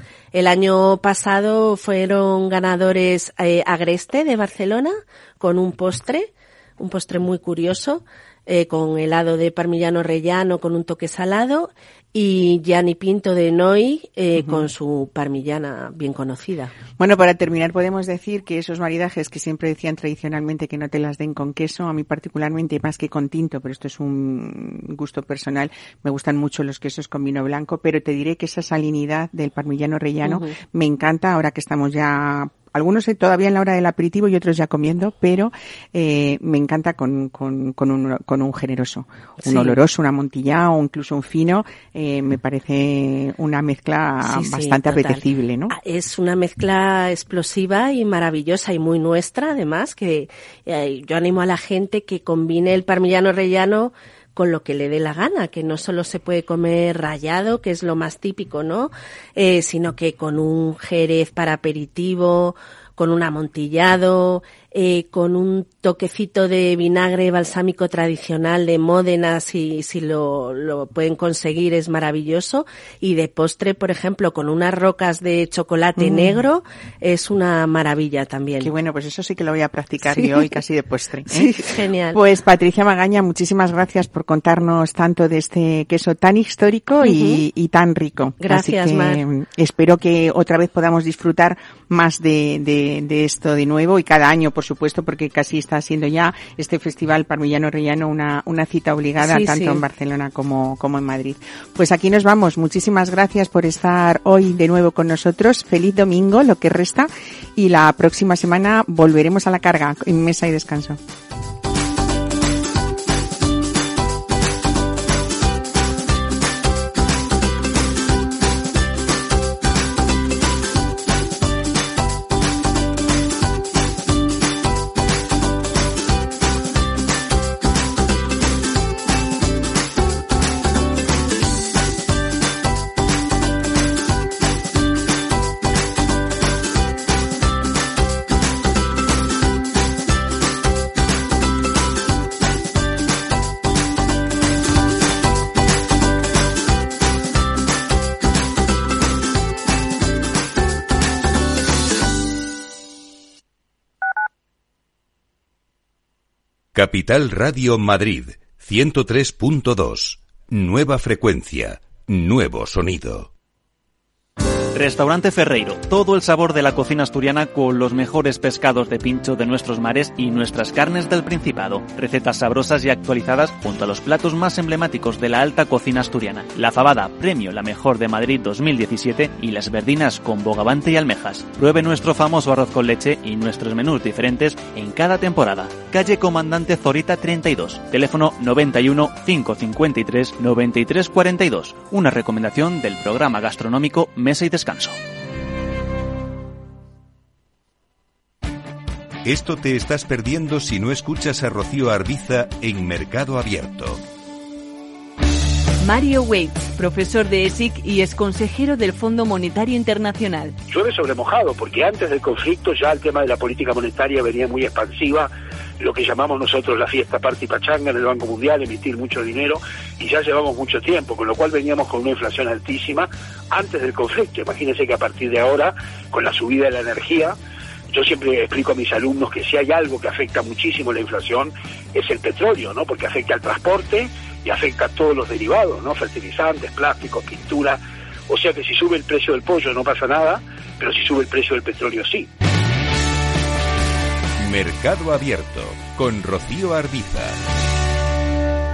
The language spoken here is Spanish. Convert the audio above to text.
El año pasado fueron ganadores eh, Agreste de Barcelona con un postre, un postre muy curioso, eh, con helado de parmigiano rellano con un toque salado y Gianni Pinto de Noi eh, con su parmigiana bien conocida. Bueno, para terminar podemos decir que esos maridajes que siempre decían tradicionalmente que no te las den con queso, a mí particularmente más que con tinto, pero esto es un gusto personal, me gustan mucho los quesos con vino blanco, pero te diré que esa salinidad del parmigiano rellano me encanta ahora que estamos ya algunos eh, todavía en la hora del aperitivo y otros ya comiendo, pero eh, me encanta con, con, con, un, con un generoso, un Sí. oloroso, un amontillado o incluso un fino, eh, me parece una mezcla Sí, bastante apetecible, ¿no? Ah, Es una mezcla explosiva y maravillosa y muy nuestra, además, que eh, yo animo a la gente que combine el parmigiano rellano con lo que le dé la gana, que no solo se puede comer rallado, que es lo más típico, ¿no? Eh, sino que con un jerez para aperitivo, con un amontillado, eh, con un toquecito de vinagre balsámico tradicional de Módena, si, si lo, lo pueden conseguir es maravilloso. Y de postre, por ejemplo, con unas rocas de chocolate Mm. negro, es una maravilla también. Qué bueno, pues eso sí que lo voy a practicar Sí. yo hoy casi de postre. ¿eh? Sí, genial. Pues Patricia Magaña, muchísimas gracias por contarnos tanto de este queso tan histórico y, y tan rico. Gracias, Así que Mar. espero que otra vez podamos disfrutar más de, de, de esto de nuevo y cada año, por supuesto, porque casi está siendo ya este festival Parmillano Rellano una, una cita obligada Sí, tanto sí. en Barcelona como, como en Madrid. Pues aquí nos vamos. Muchísimas gracias por estar hoy de nuevo con nosotros. Feliz domingo, lo que resta. Y la próxima semana volveremos a la carga en mesa y descanso. Capital Radio Madrid, 103.2. Nueva frecuencia, nuevo sonido. Restaurante Ferreiro, todo el sabor de la cocina asturiana con los mejores pescados de pincho de nuestros mares y nuestras carnes del Principado. Recetas sabrosas y actualizadas junto a los platos más emblemáticos de la alta cocina asturiana. La fabada, premio la mejor de Madrid 2017 y las verdinas con bogavante y almejas. Pruebe nuestro famoso arroz con leche y nuestros menús diferentes en cada temporada. Calle Comandante Zorita 32, teléfono 91 553 93 42. Una recomendación del programa gastronómico Mesa y Descanso. Esto te estás perdiendo si no escuchas a Rocío Arbiza en Mercado Abierto. Mario Waits, profesor de ESIC y ex consejero del Fondo Monetario Internacional. Llueve sobre mojado, porque antes del conflicto ya el tema de la política monetaria venía muy expansiva, lo que llamamos nosotros la fiesta party pachanga en el Banco Mundial, emitir mucho dinero, y ya llevamos mucho tiempo, con lo cual veníamos con una inflación altísima antes del conflicto. Imagínense que a partir de ahora, con la subida de la energía, yo siempre explico a mis alumnos que si hay algo que afecta muchísimo la inflación es el petróleo, ¿no? Porque afecta al transporte y afecta a todos los derivados, ¿no? Fertilizantes, plásticos, pintura. O sea que si sube el precio del pollo no pasa nada, pero si sube el precio del petróleo sí. Mercado Abierto con Rocío Arbiza.